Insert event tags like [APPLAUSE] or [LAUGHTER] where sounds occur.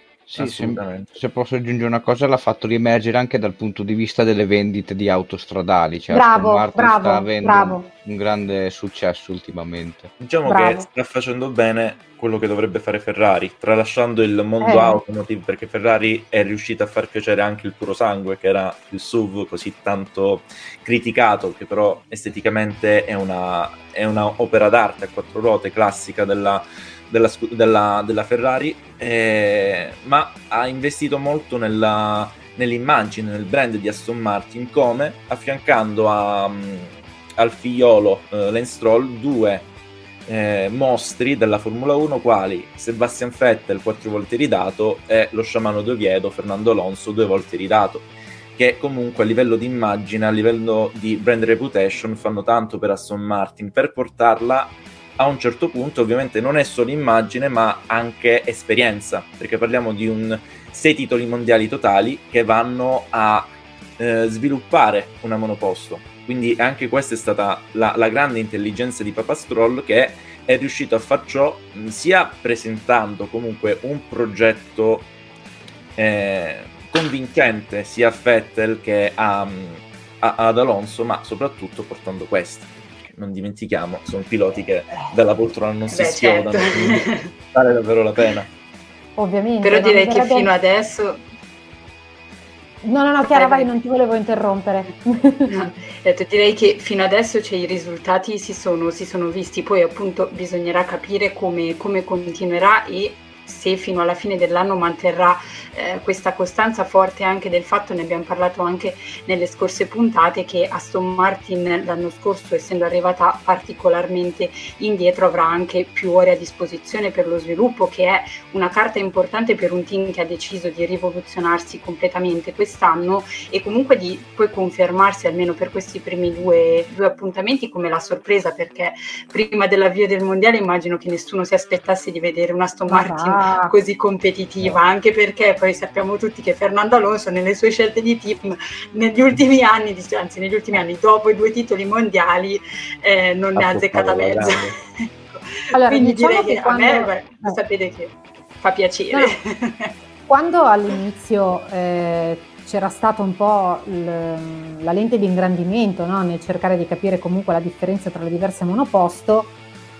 Sì, se, se, posso aggiungere una cosa, l'ha fatto riemergere anche dal punto di vista delle vendite di autostradali. Cioè bravo, bravo, sta avendo bravo. un grande successo ultimamente. Diciamo bravo. che sta facendo bene quello che dovrebbe fare Ferrari, tralasciando il mondo eh. automotive, perché Ferrari è riuscita a far piacere anche il puro sangue, che era il SUV così tanto criticato, che però esteticamente è una, è una opera d'arte a quattro ruote classica della della, della, della Ferrari, eh, ma ha investito molto nella, nell'immagine, nel brand di Aston Martin, come affiancando a, um, al figliolo uh, Lance Stroll due eh, mostri della Formula 1 quali Sebastian Vettel quattro volte ridato e lo sciamano d'Oviedo Fernando Alonso due volte ridato che comunque a livello di immagine, a livello di brand reputation fanno tanto per Aston Martin. Per portarla a un certo punto ovviamente non è solo immagine ma anche esperienza, perché parliamo di un sei titoli mondiali totali che vanno a eh, sviluppare una monoposto. Quindi anche questa è stata la, la grande intelligenza di Papastrol che è riuscito a far ciò sia presentando comunque un progetto eh, convincente sia a Vettel che a, a, ad Alonso, ma soprattutto portando questo non dimentichiamo, sono piloti che dalla poltrona non si Beh, schiodano, certo. quindi [LAUGHS] vale davvero la pena. Ovviamente. Però direi che fino adesso... No, no, no, Chiara, vai, vai, non ti volevo interrompere. [LAUGHS] No, detto, direi che fino adesso cioè, i risultati si sono, si sono, visti, poi appunto bisognerà capire come, come continuerà e se fino alla fine dell'anno manterrà eh, questa costanza forte anche del fatto, ne abbiamo parlato anche nelle scorse puntate, che Aston Martin l'anno scorso, essendo arrivata particolarmente indietro, avrà anche più ore a disposizione per lo sviluppo, che è una carta importante per un team che ha deciso di rivoluzionarsi completamente quest'anno e comunque di poi confermarsi almeno per questi primi due, due appuntamenti come la sorpresa, perché prima dell'avvio del mondiale immagino che nessuno si aspettasse di vedere una Aston Martin ah, così competitiva, anche perché poi sappiamo tutti che Fernando Alonso nelle sue scelte di team negli ultimi anni, anzi negli ultimi anni, dopo i due titoli mondiali, eh, non ne ha azzeccata mezza. [LAUGHS] ecco. allora, Quindi diciamo direi che, che quando... a me beh, eh. sapete che fa piacere. No, [LAUGHS] quando all'inizio eh, c'era stata un po' l- la lente di ingrandimento no? nel cercare di capire comunque la differenza tra le diverse monoposto,